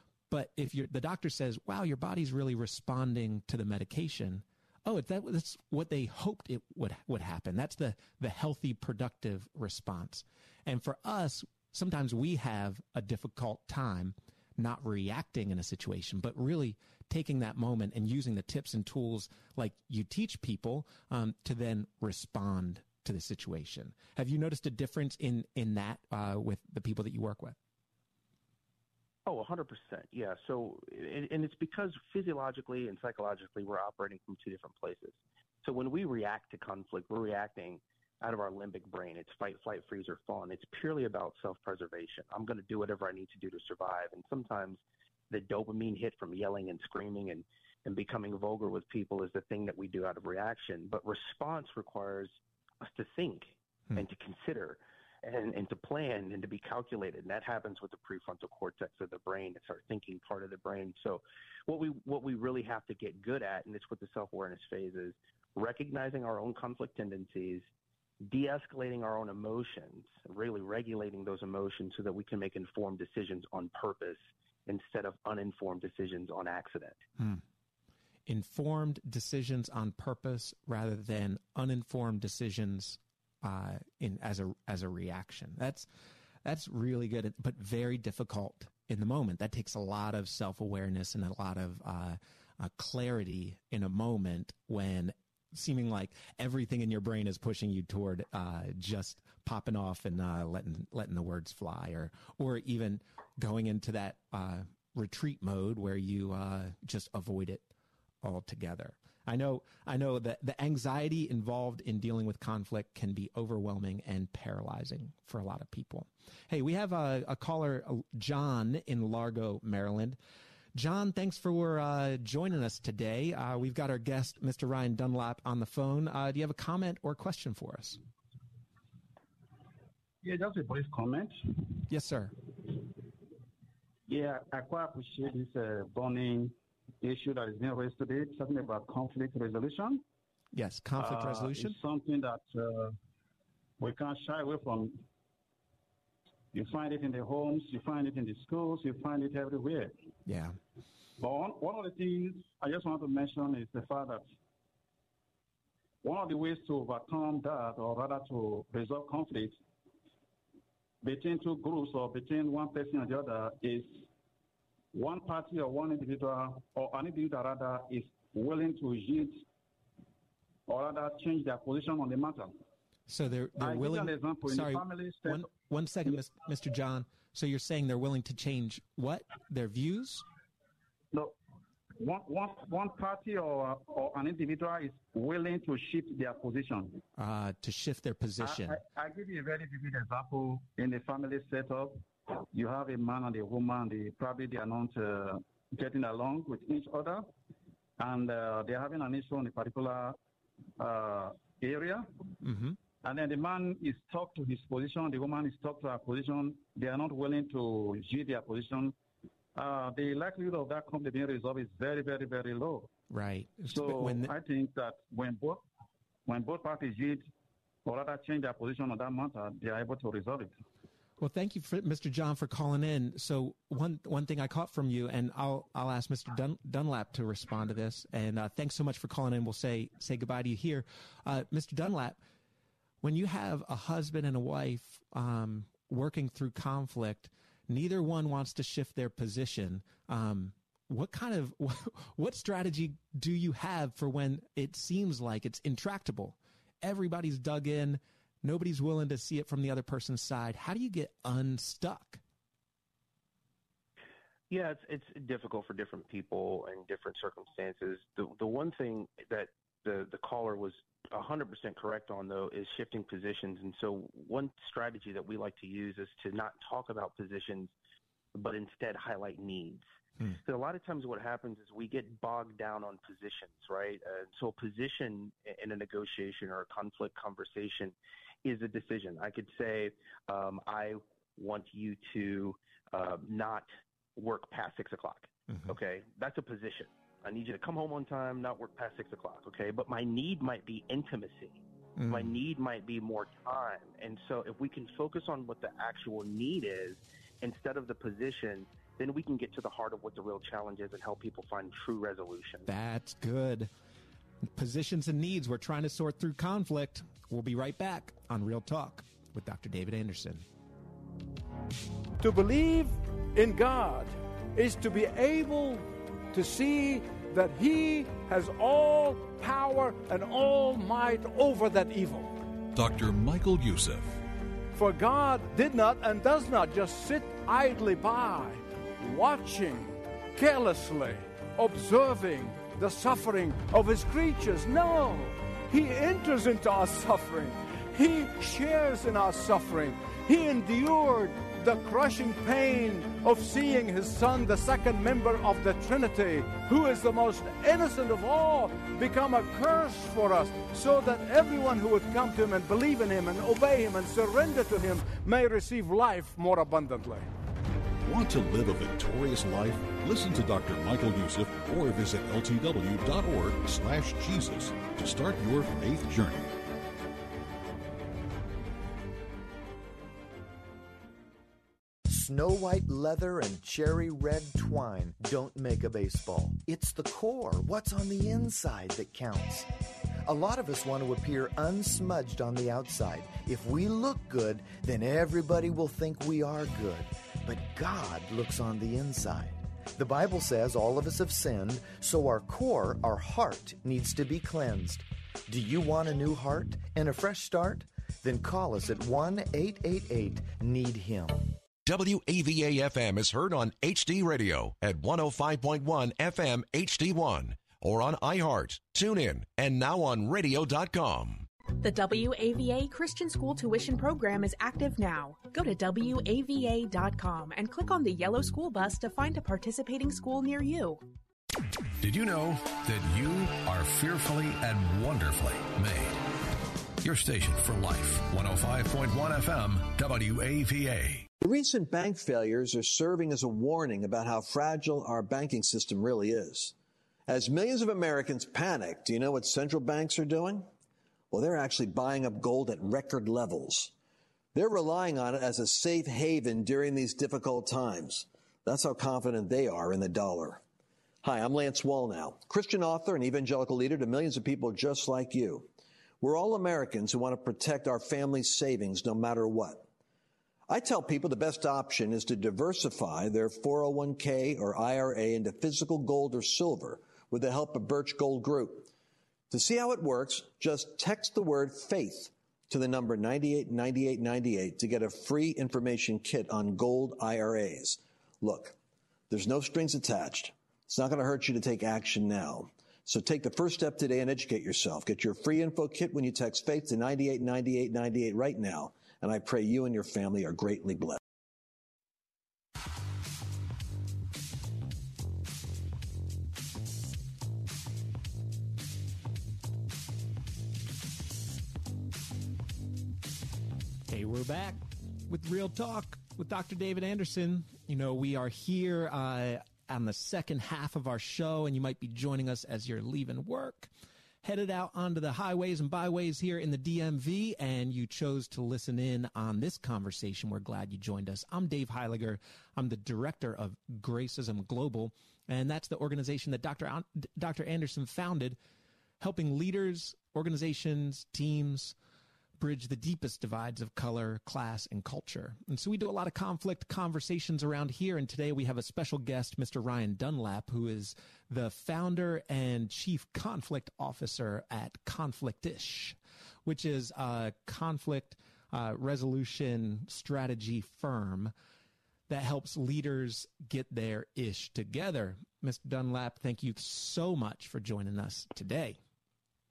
But if the doctor says, "Wow, your body's really responding to the medication," oh, it, that, that's what they hoped it would would happen. That's the the healthy, productive response. And for us, sometimes we have a difficult time not reacting in a situation, but really taking that moment and using the tips and tools like you teach people um, to then respond to the situation. Have you noticed a difference in in that uh, with the people that you work with? Oh, 100%. Yeah. So, and, and it's because physiologically and psychologically we're operating from two different places. So when we react to conflict, we're reacting out of our limbic brain. It's fight, flight, freeze, or fawn. It's purely about self-preservation. I'm going to do whatever I need to do to survive. And sometimes the dopamine hit from yelling and screaming and, and becoming vulgar with people is the thing that we do out of reaction. But response requires us to think hmm. and to consider and, and to plan and to be calculated. And that happens with the prefrontal cortex of the brain. It's our thinking part of the brain. So what we what we really have to get good at, and it's what the self-awareness phase is, recognizing our own conflict tendencies, de-escalating our own emotions, really regulating those emotions so that we can make informed decisions on purpose instead of uninformed decisions on accident. Hmm informed decisions on purpose rather than uninformed decisions uh, in as a as a reaction. That's that's really good, but very difficult in the moment. That takes a lot of self awareness and a lot of uh, uh, clarity in a moment when seeming like everything in your brain is pushing you toward uh, just popping off and uh, letting letting the words fly, or or even going into that uh, retreat mode where you just avoid it altogether. I know, I know that the anxiety involved in dealing with conflict can be overwhelming and paralyzing for a lot of people. Hey, we have a, a caller, uh, John in Largo, Maryland. John, thanks for uh, joining us today. Uh, we've got our guest, Mr. Ryan Dunlap, on the phone. Uh, do you have a comment or question for us? Yeah, just a brief comment. Yes, sir. Yeah, I quite appreciate this uh, burning issue that is being raised today, talking about conflict resolution. Yes, conflict uh, resolution. It's something that uh, we can't shy away from. You find it in the homes, you find it in the schools, you find it everywhere. Yeah. But one, one of the things I just want to mention is the fact that one of the ways to overcome that, or rather to resolve conflict between two groups or between one person and the other, is one party or one individual or an individual rather is willing to yield or rather change their position on the matter. So they're they're I willing. example, sorry, one, one second, Mr. John. So you're saying they're willing to change what their views? No, one, one, one party or, or an individual is willing to shift their position. Uh, to shift their position. I, I, I give you a very vivid example in the family setup you have a man and a woman, they probably they are not uh, getting along with each other, and uh, they're having an issue in a particular uh, area. Mm-hmm. And then the man is stuck to his position, the woman is stuck to her position. They are not willing to yield their position. Uh, the likelihood of that conflict being resolved is very, very, very low. Right. So the- I think that when both when both parties yield or rather change their position on that matter, they are able to resolve it. Well, thank you, for, Mr. John, for calling in. So one one thing I caught from you, and I'll I'll ask Mr. Dun, Dunlap to respond to this. And uh, thanks so much for calling in. We'll say say goodbye to you here, uh, Mr. Dunlap. When you have a husband and a wife um, working through conflict, neither one wants to shift their position. Um, what kind of what strategy do you have for when it seems like it's intractable? Everybody's dug in Nobody's willing to see it from the other person's side. How do you get unstuck? Yeah, it's it's difficult for different people and different circumstances. The the one thing that the the caller was 100% correct on though is shifting positions. And so one strategy that we like to use is to not talk about positions, but instead highlight needs. Hmm. So a lot of times what happens is we get bogged down on positions, right? Uh, so a position in a negotiation or a conflict conversation is a decision. I could say, um, I want you to uh, not work past six o'clock. Mm-hmm. Okay, that's a position. I need you to come home on time, not work past six o'clock. Okay, but my need might be intimacy. Mm-hmm. My need might be more time. And so if we can focus on what the actual need is instead of the position, then we can get to the heart of what the real challenge is and help people find true resolution. That's good. Positions and needs. We're trying to sort through conflict. We'll be right back on Real Talk with Dr. David Anderson. To believe in God is to be able to see that He has all power and all might over that evil. Dr. Michael Youssef. For God did not and does not just sit idly by, watching, carelessly, observing the suffering of His creatures. No, He enters into our suffering, He shares in our suffering. He endured the crushing pain of seeing his son, the second member of the Trinity, who is the most innocent of all, become a curse for us, so that everyone who would come to him and believe in him and obey him and surrender to him may receive life more abundantly. Want to live a victorious life? Listen to Dr. Michael Youssef or visit ltw.org slash Jesus to start your faith journey. Snow white leather and cherry red twine don't make a baseball. It's the core, what's on the inside, that counts. A lot of us want to appear unsmudged on the outside. If we look good, then everybody will think we are good. But God looks on the inside. The Bible says all of us have sinned, so our core, our heart, needs to be cleansed. Do you want a new heart and a fresh start? Then call us at 1 888 Need Him. WAVA FM is heard on HD Radio at 105.1 FM HD1 or on iHeart, TuneIn, and now on radio.com. The WAVA Christian School Tuition Program is active now. Go to WAVA.com and click on the yellow school bus to find a participating school near you. Did you know that you are fearfully and wonderfully made? Your station for life, 105.1 FM, WAVA. Recent bank failures are serving as a warning about how fragile our banking system really is. As millions of Americans panic, do you know what central banks are doing? Well, they're actually buying up gold at record levels. They're relying on it as a safe haven during these difficult times. That's how confident they are in the dollar. Hi, I'm Lance Wallnau, Christian author and evangelical leader to millions of people just like you. We're all Americans who want to protect our family's savings no matter what. I tell people the best option is to diversify their 401k or IRA into physical gold or silver with the help of Birch Gold Group. To see how it works, just text the word faith to the number 989898 to get a free information kit on gold IRAs. Look, there's no strings attached. It's not going to hurt you to take action now. So take the first step today and educate yourself. Get your free info kit when you text faith to 989898 right now and I pray you and your family are greatly blessed. Hey, we're back with Real Talk with Dr. David Anderson. You know, we are here uh, on the second half of our show, and you might be joining us as you're leaving work headed out onto the highways and byways here in the DMV and you chose to listen in on this conversation, we're glad you joined us. I'm Dave Heiliger. I'm the director of Gracism Global, and that's the organization that Dr. An- Dr. Anderson founded, helping leaders, organizations, teams, bridge the deepest divides of color, class, and culture. And so we do a lot of conflict conversations around here. And today we have a special guest, Mr. Ryan Dunlap, who is the founder and chief conflict officer at Conflictish, which is a conflict uh, resolution strategy firm that helps leaders get their ish together. Mr. Dunlap, thank you so much for joining us today.